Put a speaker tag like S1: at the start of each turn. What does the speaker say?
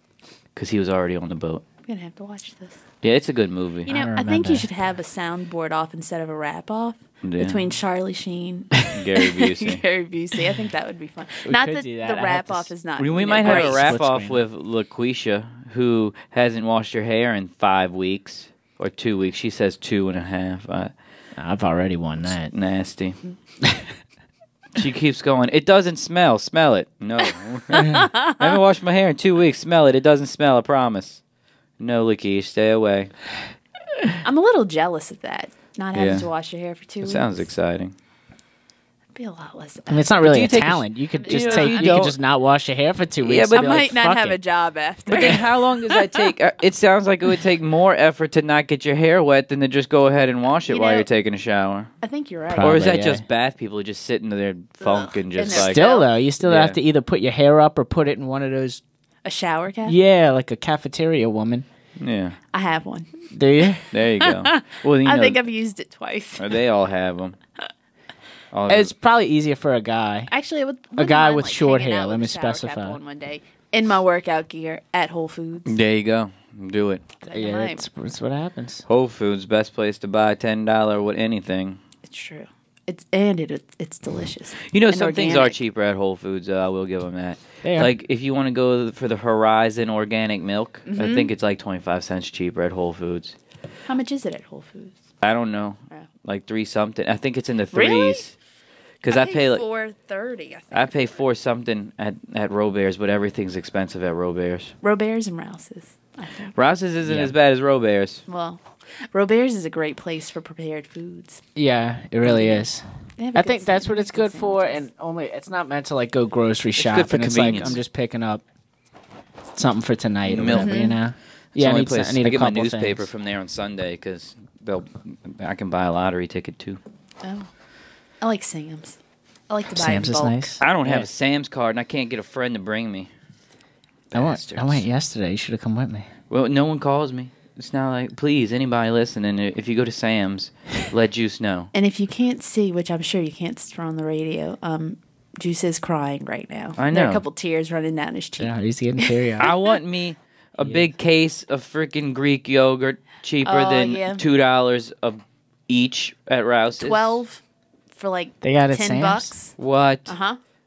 S1: because he was already on the boat.
S2: We're gonna have to watch this.
S1: Yeah, it's a good movie.
S2: You know, I, think you should have a soundboard off instead of a wrap off
S1: Yeah.
S2: between Charlie Sheen,
S1: Gary Busey.
S2: Gary Busey. I think that would be fun.
S3: We
S2: not
S3: could
S2: that,
S3: do that.
S2: the
S3: I have
S2: wrap
S3: to
S2: off
S3: s-
S2: is not.
S1: we, we
S2: you know,
S1: might have
S2: great.
S1: a wrap off with LaQuisha, who hasn't washed her hair in five weeks or two weeks. She says two and a half. I,
S3: I've already won that.
S1: Nasty. she keeps going. It doesn't smell. Smell it. No. I haven't washed my hair in two weeks. Smell it. It doesn't smell. I promise. No, LaQuisha, stay away.
S2: I'm a little jealous of that. Not having
S1: Yeah.
S2: to wash your hair for two
S1: It
S2: weeks.
S1: sounds exciting.
S2: It'd be a lot less.
S3: I mean, it's not
S1: But do
S3: really
S1: you
S3: a
S1: take a sh-
S3: talent. you could
S1: Yeah,
S3: just
S1: but
S3: take.
S1: you
S3: You,
S1: don't-
S3: could just not wash your hair for two
S1: Yeah,
S3: weeks.
S1: but
S3: and
S2: I might
S3: be like,
S2: not
S3: "Fuck
S2: have
S3: it."
S2: a job after.
S1: But then how long does that take? Uh, It sounds like it would take more effort to not get your hair wet than to just go ahead and wash it
S2: You
S1: while
S2: know-
S1: you're taking a shower.
S2: I think you're right.
S1: or is that
S3: Probably, yeah.
S1: just bath people who just sit into their funk and just
S2: their
S1: like
S3: Still though, you still
S1: Yeah.
S3: have to either put your hair up or put it in one of those.
S2: a shower cap?
S3: Yeah, like a cafeteria woman.
S1: Yeah.
S2: I have one.
S3: Do you?
S1: There you go. Well, you
S2: I
S1: know,
S2: think I've used it twice.
S1: they all have them. All
S3: It's probably easier for a guy.
S2: Actually, I would
S3: A
S2: wouldn't
S3: guy
S2: mind,
S3: with
S2: like,
S3: short
S2: hanging
S3: hair,
S2: out
S3: let
S2: with
S3: me
S2: a shower cap
S3: specify.
S2: on one day in my workout gear at Whole Foods.
S1: There you go. Do it.
S2: Yeah, Right. it's-
S3: what happens.
S1: Whole Foods, best place to buy ten dollar with anything.
S2: It's true. It's and it it's delicious.
S1: You know,
S2: And
S1: some things are
S2: organic.
S1: cheaper at Whole Foods. Uh, I will give them that.
S2: They are.
S1: Like if you want to go for the Horizon organic milk, I
S2: Mhm.
S1: think it's like twenty five cents cheaper at Whole Foods.
S2: How much is it at Whole Foods?
S1: I don't know,
S2: Yeah.
S1: like three something. I think it's in the
S2: Really?
S1: threes. Because I, pay like
S2: four thirty. I think.
S1: I pay four something at at Robert's, but everything's expensive at Robert's.
S2: Robert's and Rouse's. I think.
S1: Rouse's isn't
S3: Yeah.
S1: as bad as Robert's.
S2: Well, Robert's is a great place for prepared foods.
S3: Yeah, it really is.
S2: They have a
S3: I
S2: good
S3: think that's what it's good for, and only it's not meant to like go grocery
S1: It's good
S3: shopping.
S1: for
S3: it's like,
S1: convenience.
S3: I'm just picking up something for tonight. or
S1: Milk.
S2: Mm-hmm.
S3: whatever, you
S1: Mhm.
S3: know.
S1: It's
S3: Yeah,
S1: the
S3: I
S1: only
S3: need, some-
S1: place-
S3: I need
S1: I
S3: a
S1: get my
S3: couple
S1: newspaper
S3: things.
S1: from there on Sunday because they'll I can buy a lottery ticket too.
S2: Oh, I like Sam's. I like to buy
S3: Sam's
S2: in
S3: is
S2: bulk.
S3: nice.
S1: I don't have
S3: Yeah.
S1: a Sam's card and I can't get a friend to bring me.
S3: I went, I went yesterday. You should have come with me.
S1: Well, no one calls me. It's not like please anybody listening. If you go to Sam's, let Juice know.
S2: And if you can't see, which I'm sure you can't see on the radio, um, Juice is crying right now.
S1: I
S2: There are
S1: know.
S2: a couple tears running down his cheek.
S3: Yeah, he's getting teary
S1: I want me a big case of freaking Greek yogurt, cheaper
S2: Oh,
S1: than
S2: yeah.
S1: two dollars a each at Rouse's.
S2: Twelve for like
S1: They got it at
S2: ten
S1: Sam's?
S2: bucks.
S1: What?
S2: Uh huh.